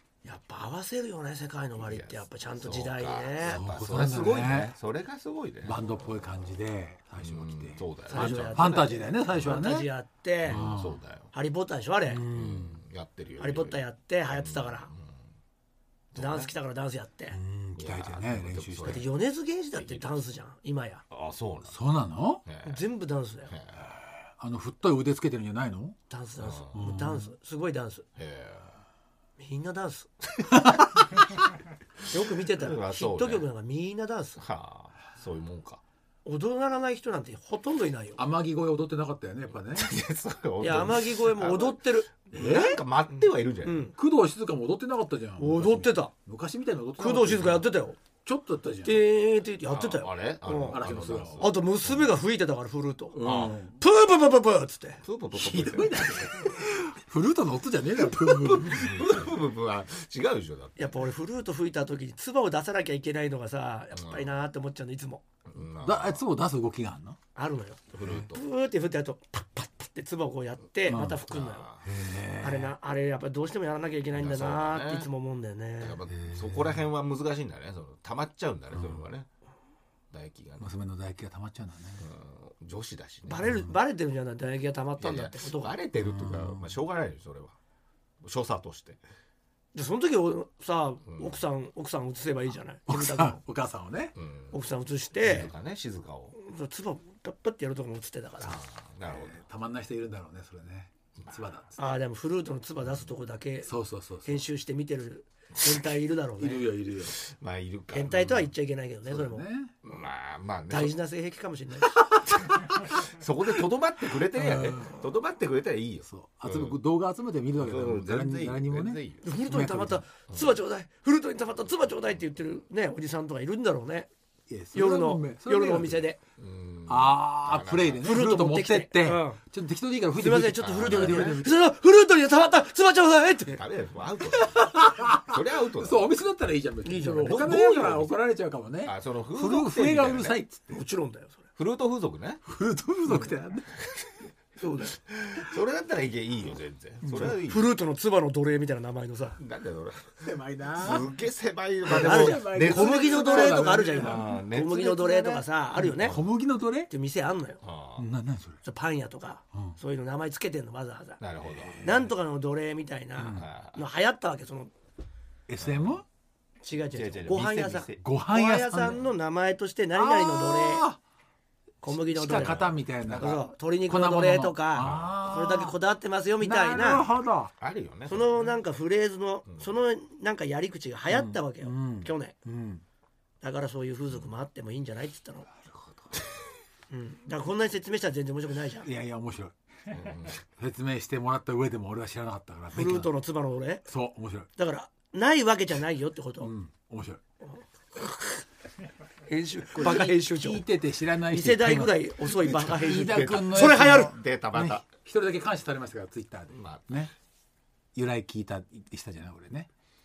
やっぱ合わせるよね世界の終わりってやっぱちゃんと時代ねそうかやっぱそうそれすごいそうだねねそれがすごいねバンドっぽい感じで最初は来うんて。そうだよね最初やフっァンタジーだよね、最初ファはンタジーね。やってそうだよハリー・ポッターでしょあれうんやってるよハリー・ポッターやって流行ってたからダンス来たからダンスやってうん鍛えてね、練習しでて。米津玄師だってダンスじゃん今やあそうなんだそうなのね全部ダンスだよあの、太い腕つけてるんじゃないのダンスダンスもうダンスすごいダンスへえみんなダン スよく見てたそれらはヒそうねット曲なんかみんなダンスはあそういうもんか 踊らない人なんてほとんどいないよ天城越え踊ってなかったよね、やっぱね。いいや天城越えも踊ってるなんか待ってはいるんじゃない、うん 工藤静香も踊ってなかったじゃん。踊ってた昔みたいに踊ってな工か藤静香やってたよちょっとやったじゃん。てーてーってやってたああよれあのうん嵐の素顔ああと娘が吹いてたからフルートプーうんプープープープーっつってプープープープープーフルートの音じゃねえだろ、ブンブンプープープープーは違うでしょだってやっぱ俺フルート吹いた時に唾を出さなきゃいけないのがさやっぱりなーって思っちゃうのいつもうんだ、あいつも出す動きがあんのあるのよフルートプーって振ってやるとパッパッパッって唾をこうやってんまた吹くのよああれなあれやっぱどうしてもやらなきゃいけないんだなーっていつも思うんだよねーやっぱそこら辺は難しいんだねその溜まっちゃうんだねそれはね唾液がね娘の唾液が溜まっちゃうんだね。うん女子だしねバレるバレてるんじゃない唾液が溜まっいたやんいだっやてことがバレてるとかまあしょうがないよそれは所作としてでその時おさ奥さん奥さん移せばいいじゃない奥キさムタクんの、お母さんをね。うん奥さん移し静てかね静かを唾をパッパってやるとこも移ってたからなるほたまんない人いるんだろうね、それね。つばだっつって。ああでもフルートの唾出すとこだけそうそうそうそう。編集して見てる変態いるだろういるねよ、いるよ。どまあいるか変態とは言っちゃいけないけどねそれもね。まあまあね大事な性癖かもしれないしそこでとどまってくれてりゃねとどまってくれたらいいよそう。集め、動画集めて見るだけそだからう誰全然いにい誰にも全然いいねよ。フルートに溜まった唾ちょうだいフルートに溜まった唾ちょうだいって言ってるねおじさんとかいるんだろうねいやそれは夜のもうそれは夜のお店でああプレイでねフフルルートート持持っっててきっててうんちょっと適当でいいから吹いすていませんちょっとフルート吹いて吹いにてそのフルートに溜まった唾ちょうだいってダメだよアウトだよそれはアウトだよそうお店だったらいいじゃん別にいいじゃん他の人が怒られちゃうかもねあその風フル俗笛がうるみたさいいなねっつってもちろんだよそれフルート風俗ねフルート風俗ってなんだよそうだよそれだったらいけいいよ全然それはい いフルートの唾の奴隷みたいな名前のさなんだよ俺狭いなすっげえ狭いまあであるじもゃん熱小麦の奴隷とかあるじゃんあ今ー熱烈だね小麦の奴隷とかさあるよね小麦の奴隷って店あんのよあな何それそうパン屋とかそういうの名前つけてんのわざわざーなるほどなんとかの奴隷みたいなの流行ったわけその SM 違う違う違う違違ううご飯屋さん店店ごご飯飯屋屋ささんんの名前として何々の奴隷あ小麦のしどたれ型みたいなそう鶏肉のどれとかあこーれだけこだわってますよみたいなるなほどあるよねそのなんかフレーズのそのなんかやり口が流行ったわけようん去年うんだからそういう風俗もあってもいいんじゃないって言ったのうんだからこんなに説明したら全然面白くないじゃんいやいや面白い説明してもらった上でも俺は知らなかったからフルートの妻の俺そう面白いだからないわけじゃないよってこと、うん面白い編集バカ編集長聞いてて知らない2人世代ぐらい遅いバカ編集飯長田君のそれ流行るデータバねタ、一人だけ感謝されましたからツイッターで、まね由来聞いたしたじゃない俺ね